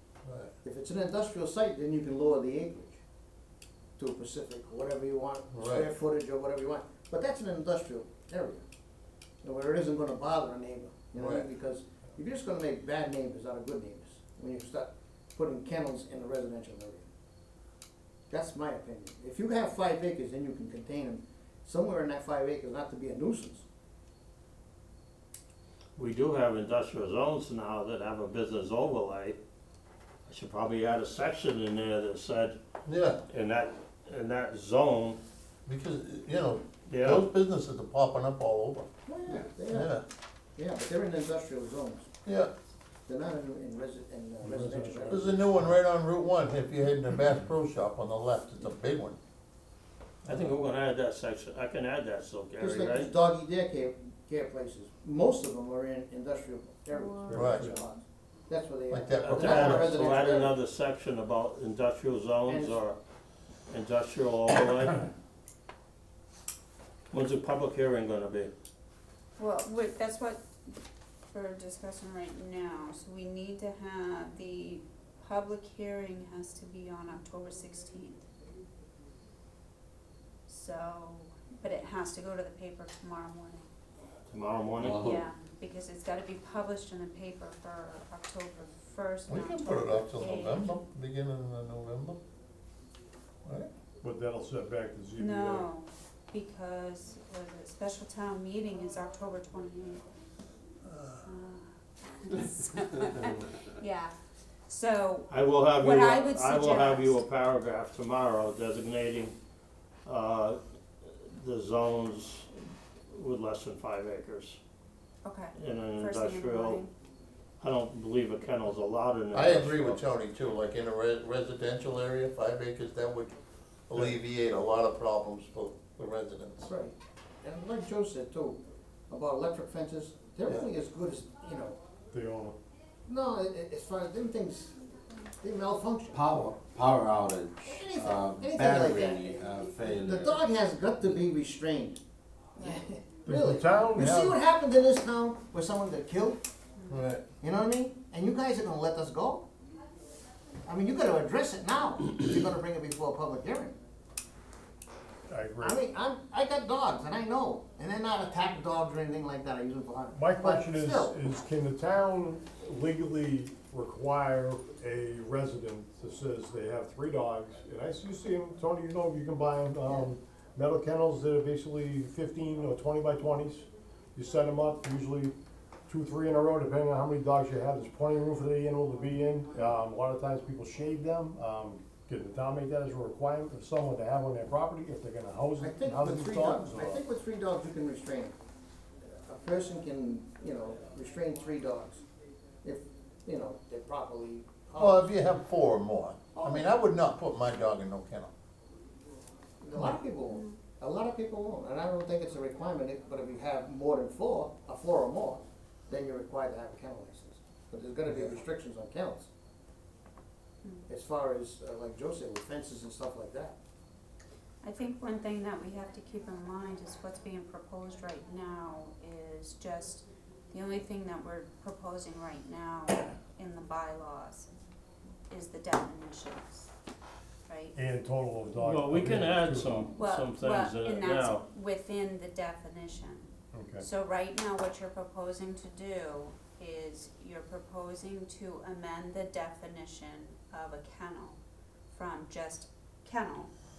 Right. If it's an industrial site, then you can lower the acreage to a Pacific, whatever you want, square Right. footage or whatever you want. But that's an industrial area, you know, where it isn't gonna bother a neighbor, you know, Right. because you're just gonna make bad neighbors out of good neighbors when you start putting kennels in the residential area. That's my opinion. If you have five acres, then you can contain them somewhere in that five acres, not to be a nuisance. We do have industrial zones now that have a business overlay. I should probably add a section in there that said, Yeah, in that, in that zone, because, you know, yeah, those businesses are popping up all Oh, yeah, they are, over, yeah, but they're in industrial zones, yeah, yeah. they're not in, in resi- in uh, residential areas. There's a new one right on Route One, if you're heading to Bass Pro Shop on the left, it's a big one. I think we're gonna add that section, I can add that still, Just Gary, like these right? doggy daycare, care places, most of them are in industrial areas. Right. residential lots. That's where they are. Like that Uh, They're to not in add a a- residential So add area. another section about industrial zones And- or industrial overlay. When's the public hearing gonna be? Well, wait, that's what we're discussing right now, so we need to have, the public hearing has to be on October sixteenth. So, but it has to go to the paper tomorrow morning, Tomorrow morning? Wow. yeah, because it's gotta be published in the paper for October first We and can put it up till October eighth. November, beginning of November. Right? But that'll set back the ZBA. uh, No, because the special town meeting is October twenty-eighth. Yeah, so, I will have you, What I would a- I will have you a suggest- paragraph tomorrow designating, uh, the zones with less than five acres okay, in an first thing in the industrial. morning, I don't believe a kennel's allowed in an I industrial. agree with Tony too, like in a re- residential area, five acres, that would alleviate a lot of problems for the residents. That's right, and like Joe said too, about electric fences, they're Yeah. really as good as, you know, They all, no, i- i- as far as them things, they malfunction. Power, power outage, Anything, uh, anything like battery that. uh, The failure. dog has got to be restrained. the Really, town, you see what happened in this town where someone got killed? Right. You know what I mean? And you guys are gonna let us go? I mean, you gotta address it now, if you're gonna bring it before a public hearing. I agree. I mean, I'm, I got dogs, and I know, and they're not attack dogs or anything like that, I use them for hunting. My But question is, still, is can the town legally require a resident that says they have three dogs? And I see, you see them, Tony, you know, you can buy them, um, metal kennels that are basically fifteen or twenty by twenties. You set them up, usually two, three in a row, depending on how many dogs you have, there's plenty of room for the animal to be in. Um, a lot of times people shade them, um, can the town make that as a requirement for someone to have on their property if they're gonna house, I think house with these three dogs? dogs, or- I think with three dogs, you can restrain. them. A person can, you know, restrain three dogs, if, you know, they're properly. Well, if you have four or more, I mean, I would not put my dog in no kennel. A lot of people won't, a lot of people won't, and I don't think it's a requirement, if- but if you have more than four, a four or more, then you're required to have a kennel license. But there's gonna be restrictions on kennels. As far as, uh, like Joe said, with fences and stuff like that. I think one thing that we have to keep in mind is what's being proposed right now is just, the only thing that we're proposing right now in the bylaws is the definitions, right? And total of dogs. Well, we can add Two. some, some Well, things uh, well, in it and now. that's within the definition. Okay. So right now, what you're proposing to do is you're proposing to amend the definition of a kennel from just kennel